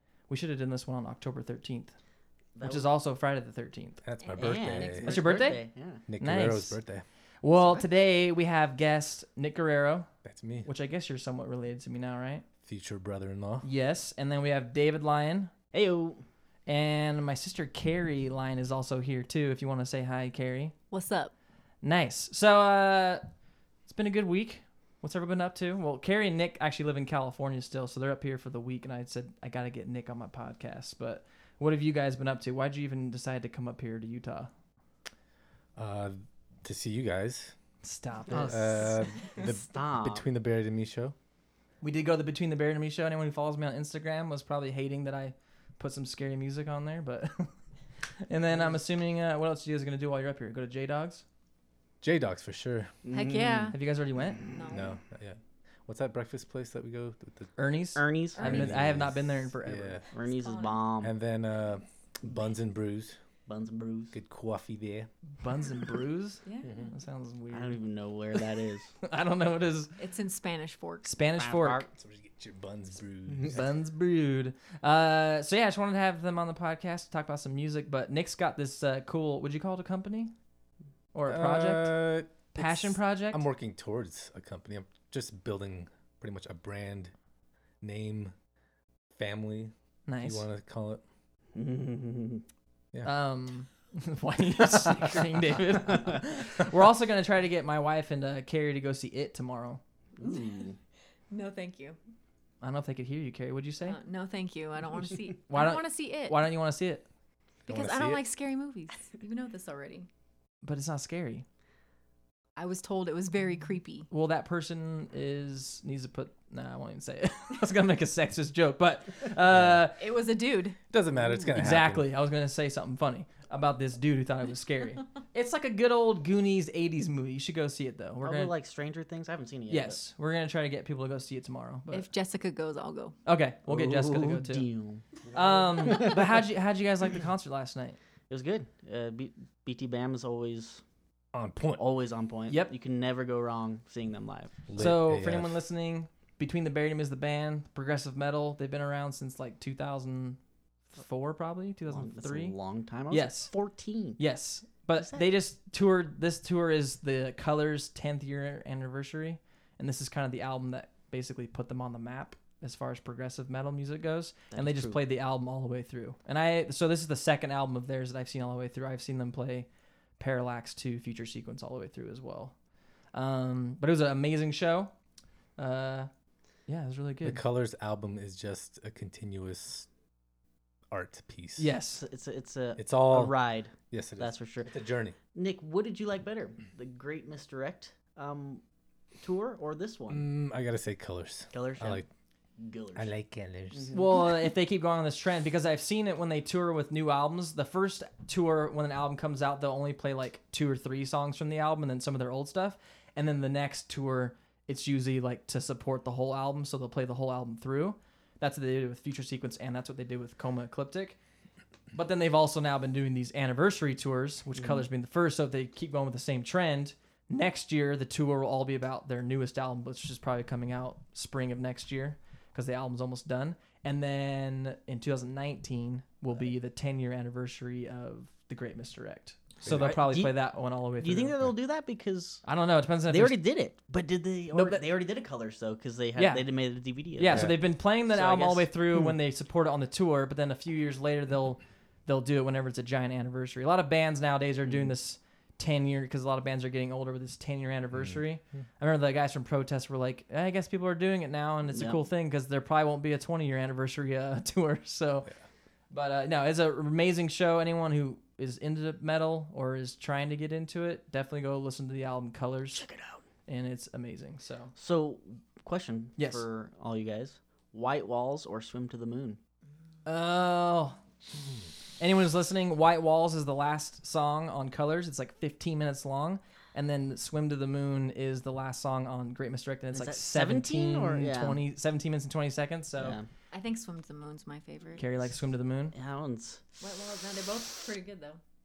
We should have done this one on October 13th, which is also Friday the 13th. That's my Yeah, birthday. next That's your birthday? Yeah. Nick Nice. Guerrero's birthday. Well, today we have guest Nick Guerrero, That's me. which I guess you're somewhat related to me now, right? Future brother-in-law. Yes. And then we have David Lyon. Ayo. And my sister Carrie Lyon is also here, too, if you want to say hi, Carrie. What's up? Nice. So uh, it's been a good week. What's everyone been up to? Well, Carrie and Nick actually live in California still, so they're up here for the week. And I said I got to get Nick on my podcast. But what have you guys been up to? Why'd you even decide to come up here to Utah? Uh, to see you guys. Stop it. Oh, Uh, the Stop. Between the Barry and Me show. we did go to the Between the Bear and Me show. Anyone who follows me on Instagram was probably hating that I put some scary music on there. But and then I'm assuming uh, what else you guys are gonna do while you're up here? Go to J Dogs. J Dogs for sure. Heck yeah. Have you guys already went? No, not yet. What's that breakfast place that we go? With the Ernie's. Ernie's. I, haven't been- I have not been there in Yeah. forever. Ernie's is Solid. bomb. And then uh, Buns and Brews. Buns and brews. Good coffee there. Buns and brews. Yeah. That sounds weird. I don't even know where that is. I don't know what is It's in Spanish Forks. Spanish fork. So just get your Buns Brews. Buns brewed. Uh, so yeah, I just wanted to have them on the podcast to talk about some music. But Nick's got this uh, cool. Would you call it a company or a project? Uh, Passion it's- project. Uh, I'm working towards a company. I'm just building pretty much a brand, name, family. If nice. you want to call it. Um, why are you snickering, David? We're also gonna try to get my wife and uh, Carrie to go see it tomorrow. Ooh. No, thank you. I don't know if they could hear you, Carrie. Would you say? Uh, no, thank you. I don't want to see. Why I don't don't- want to see it Why don't you want to see it? because wanna I see don't it? like scary movies. You know this already. But it's not scary. I was told it was very creepy. Well, that person is needs to put. Nah, I won't even say it. I was gonna make a sexist joke, but uh, It was a dude. Doesn't matter. It's gonna Exactly. I was going to say something funny about this dude who thought it was scary. it's like a good old Goonies 80s movie. You should go see it though. We're Probably going to like Stranger Things. I haven't seen it yet. Yes, we're going to try to get people to go see it tomorrow. But If Jessica goes, I'll go. okay, but- we'll get Jessica to Oh, go too. damn. Um but how'd you how'd you guys like the concert last night? It was good. Uh, B- BT Bam is always happen. on point. always on point. Yep. You can never go wrong seeing them live. so, Lit for AF. anyone listening, Between the Barium is the band, progressive metal. They've been around since like 2004 probably, Long, that's a 2003. long time. I was Yes. like 14. Yes, but that- they just toured. This tour is the Colors' 10th year anniversary, and this is kind of the album that basically put them on the map as far as progressive metal music goes. That and they is just true. played the album all the way through. And I so this is the second album of theirs that I've seen all the way through. I've seen them play Parallax to Future Sequence all the way through as well. Um, but it was an amazing show. Uh, yeah, it was really The good. Colors album is just a continuous art piece. yes, It's a, it's a, it's a, It's a all ride. Yes, it is. That's for sure. It's a journey. Nick, what did you like better, the Great Misdirect um, tour or this one? Mm, I gotta say, Colors. Colors. I like. Gullers. like Colors. Well, if they keep going on this trend, because I've seen it when they tour with new albums. The first tour, when an album comes out, they'll only play like two or three songs from the album and then some of their old stuff. And then the next tour, it's usually like to support the whole album. So they'll play the whole album through. That's what they did with Future Sequence, and that's what they did with Coma Ecliptic. But then they've also now been doing these anniversary tours, Mm-hmm. which Colors being the first. So if they keep going with the same trend, next year the tour will all be about their newest album, which is probably coming out spring of next year because the album's almost done. And then in 2019 will be the 10 year anniversary of The Great Misdirect. So they'll I- probably do you- play that one all the way through. Do you think that they'll do that because I don't know. It depends on they if already there's- did it? But did they? No, Or, but- they already did a color so because they had Yeah. they made a DVD. of yeah, it. so they've been playing that So I album all the way guess- through when they support it on the tour, but then a few years later they'll they'll do it whenever it's a giant anniversary. A lot of bands nowadays are doing this ten year because a lot of bands are getting older with this ten year anniversary. I remember the guys from Protest were like, "Eh, I guess people are doing it now, and it's a Yeah. cool thing because there probably won't be a twenty year anniversary uh, tour. So, but uh, no, it's an amazing show. Anyone who is into metal or is trying to get into it, definitely go listen to the album Colors. Check it out, and it's amazing. So. So, question Yes. for all you guys: White walls or swim to the moon? Oh. Anyone who's listening, White Walls is the last song on Colors. It's like 15 minutes long. And then Swim to the Moon is the last song on Great Misdirect. And it's Is like that 17, 17 or- yeah. 20, 17 minutes and 20 seconds. So yeah, I think Swim to the Moon's my favorite. Carrie likes Swim to the Moon. that one's White Walls. Now they're both pretty good though.